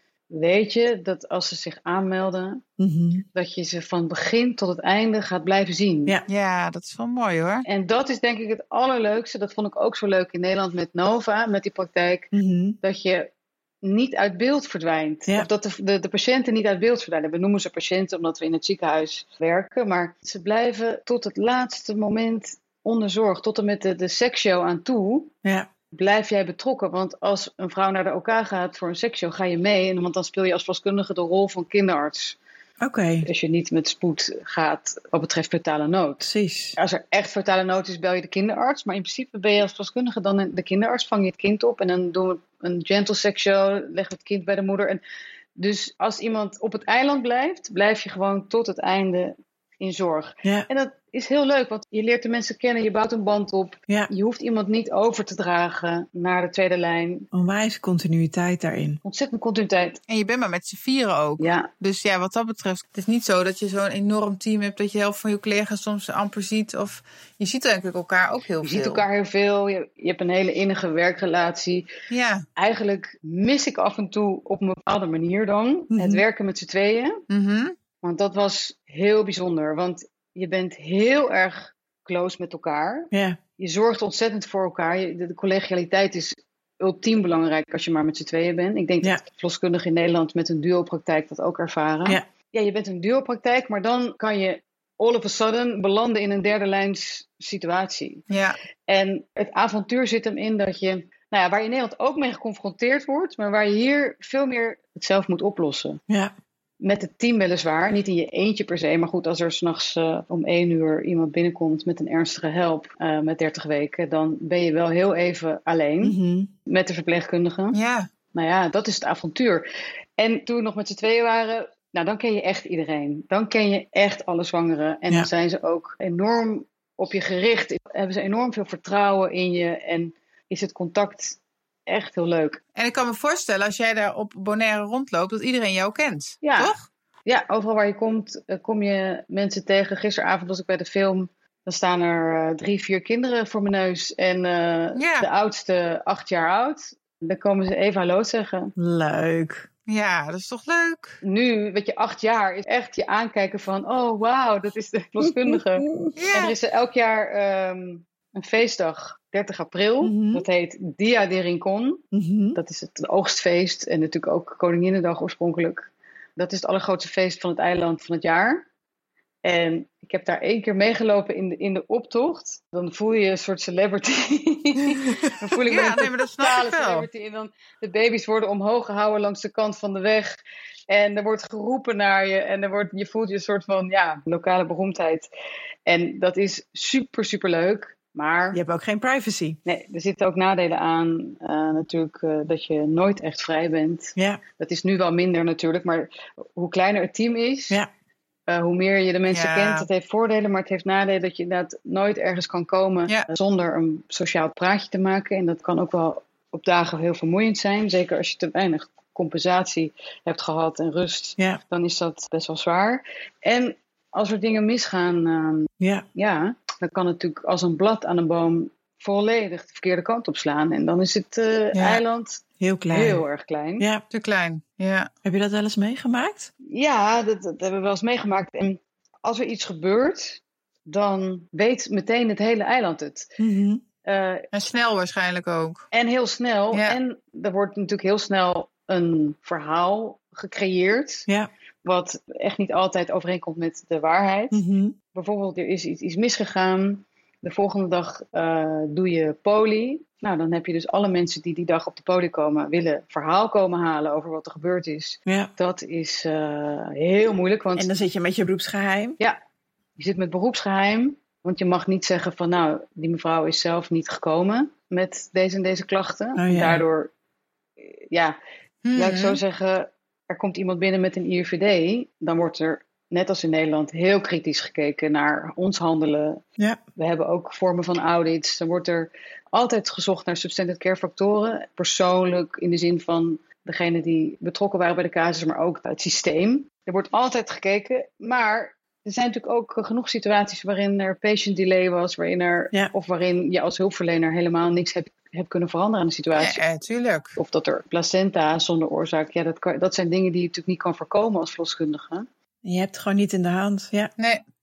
weet je dat als ze zich aanmelden, Mhm. dat je ze van begin tot het einde gaat blijven zien. Ja. ja dat is wel mooi hoor. En dat is denk ik het allerleukste. Dat vond ik ook zo leuk in Nederland met Nova, met die praktijk. Mhm. Dat je niet uit beeld verdwijnt. Ja. Of dat de, de, de patiënten niet uit beeld verdwijnen. We noemen ze patiënten omdat we in het ziekenhuis werken. Maar ze blijven tot het laatste moment onder zorg. Tot en met de, de seksshow aan toe Ja. blijf jij betrokken. Want als een vrouw naar de OK gaat voor een seksshow, ga je mee. En, want dan speel je als verloskundige de rol van kinderarts. Oké, Als je niet met spoed gaat wat betreft fetale nood. precies. Als er echt vertalen nood is, bel je de kinderarts. Maar in principe ben je als verloskundige dan een- de kinderarts, vang je het kind op en dan doen we een gentle sex show, leggen we het kind bij de moeder. En dus als iemand op het eiland blijft, blijf je gewoon tot het einde in zorg. Ja, En dat is heel leuk, want je leert de mensen kennen, je bouwt een band op. ja. Je hoeft iemand niet over te dragen naar de tweede lijn. Onwijs continuïteit daarin. Ontzettend continuïteit. En je bent maar met z'n vieren ook. Ja, Dus ja, wat dat betreft, het is niet zo dat je zo'n enorm team hebt dat je de helft van je collega's soms amper ziet. Of je ziet eigenlijk elkaar ook heel je veel. ziet elkaar heel veel. Je, je hebt een hele innige werkrelatie. Ja. Eigenlijk mis ik af en toe op een bepaalde manier dan Mhm. het werken met z'n tweeën. Mhm. Want dat was heel bijzonder. Want je bent heel erg close met elkaar. Ja, Je zorgt ontzettend voor elkaar. Je- De de collegialiteit is ultiem belangrijk als je maar met z'n tweeën bent. Ik denk Ja. dat verloskundigen in Nederland met een duopraktijk dat ook ervaren. Ja. ja, je bent een duopraktijk, maar dan kan je all of a sudden belanden in een derde lijns situatie. Ja. En het avontuur zit hem in dat je, nou ja, waar je in Nederland ook mee geconfronteerd wordt, maar waar je hier veel meer het zelf moet oplossen. ja. Met het team weliswaar, niet in je eentje per se. Maar goed, als er s'nachts eh om één uur iemand binnenkomt met een ernstige help eh, met 30 weken, dan ben je wel heel even alleen Mhm. met de verpleegkundige. Ja. Nou ja, dat is het avontuur. En toen we nog met z'n tweeën waren, nou dan ken je echt iedereen. Dan ken je echt alle zwangeren. En Ja. dan zijn ze ook enorm op je gericht. Hebben ze enorm veel vertrouwen in je. En is het contact echt heel leuk. En ik kan me voorstellen, als jij daar op Bonaire rondloopt, dat iedereen jou kent. Ja. Toch? Ja, overal waar je komt, eh, kom je mensen tegen. Gisteravond was ik bij de film. Dan staan er eh, drie, vier kinderen voor mijn neus. En eh, Ja. de oudste acht jaar oud. Dan komen ze even hallo zeggen. Leuk. Ja, dat is toch leuk? Nu, weet je, acht jaar is echt je aankijken van... Oh, wauw, dat is de verloskundige. En er Ja. is eh, elk jaar ehm, een feestdag, 30 april. Mhm. Dat heet Dia de Rincon. Mhm. Dat is het oogstfeest en natuurlijk ook Koninginnedag oorspronkelijk. Dat is het allergrootste feest van het eiland van het jaar. En ik heb daar één keer meegelopen in de, in de optocht. Dan voel je je een soort celebrity. dan voel ik me Ja, een nee, maar dat snap totale ik wel. celebrity. En dan de baby's worden omhoog gehouden langs de kant van de weg. En er wordt geroepen naar je. En er wordt, je voelt je een soort van ja, lokale beroemdheid. En dat is super, super leuk. Maar Je hebt ook geen privacy. nee, er zitten ook nadelen aan. eh, natuurlijk eh, dat je nooit echt vrij bent. Ja, Dat is nu wel minder natuurlijk, maar hoe kleiner het team is, ja. eh, hoe meer je de mensen Ja. kent. Het heeft voordelen, maar het heeft nadelen dat je inderdaad nooit ergens kan komen Ja. eh, zonder een sociaal praatje te maken. En dat kan ook wel op dagen heel vermoeiend zijn. Zeker als je te weinig compensatie hebt gehad en rust, Ja, dan is dat best wel zwaar. En als er dingen misgaan, ehm, ja, ja, dan kan het natuurlijk als een blad aan een boom volledig de verkeerde kant op slaan. En dan is het eh, Ja. eiland heel klein. heel erg klein. Ja, Te klein. Ja. heb je dat wel eens meegemaakt? Ja, dat, dat hebben we wel eens meegemaakt. En als er iets gebeurt, dan weet meteen het hele eiland het. Mhm. Eh, En snel waarschijnlijk ook. en heel snel. Ja. En er wordt natuurlijk heel snel een verhaal gecreëerd, Ja. wat echt niet altijd overeenkomt met de waarheid. Mhm. Bijvoorbeeld, er is iets, iets misgegaan. De volgende dag eh, doe je poli. Nou, dan heb je dus alle mensen die die dag op de poli komen, willen verhaal komen halen over wat er gebeurd is. ja. Dat is eh, heel moeilijk, want En dan zit je met je beroepsgeheim. Je zit met beroepsgeheim, want je mag niet zeggen van nou, die mevrouw is zelf niet gekomen met deze en deze klachten. Oh ja. Daardoor, eh, ja, Hmm. laat ik Mhm. zo zeggen, er komt iemand binnen met een IUVD, dan wordt er, net als in Nederland, heel kritisch gekeken naar ons handelen. Ja. We hebben ook vormen van audits. Dan wordt er altijd gezocht naar substantive care factoren, persoonlijk in de zin van degene die betrokken waren bij de casus, maar ook het systeem. Er wordt altijd gekeken, maar er zijn natuurlijk ook eh, genoeg situaties waarin er patient delay was, waarin er, Ja. of waarin je als hulpverlener helemaal niks hebt, hebt kunnen veranderen aan de situatie. Ja, eh, tuurlijk. Of dat er placenta zonder oorzaak. Ja, dat, kan, dat zijn dingen die je natuurlijk niet kan voorkomen als verloskundige. Je hebt het gewoon niet in de hand. Ja. Nee.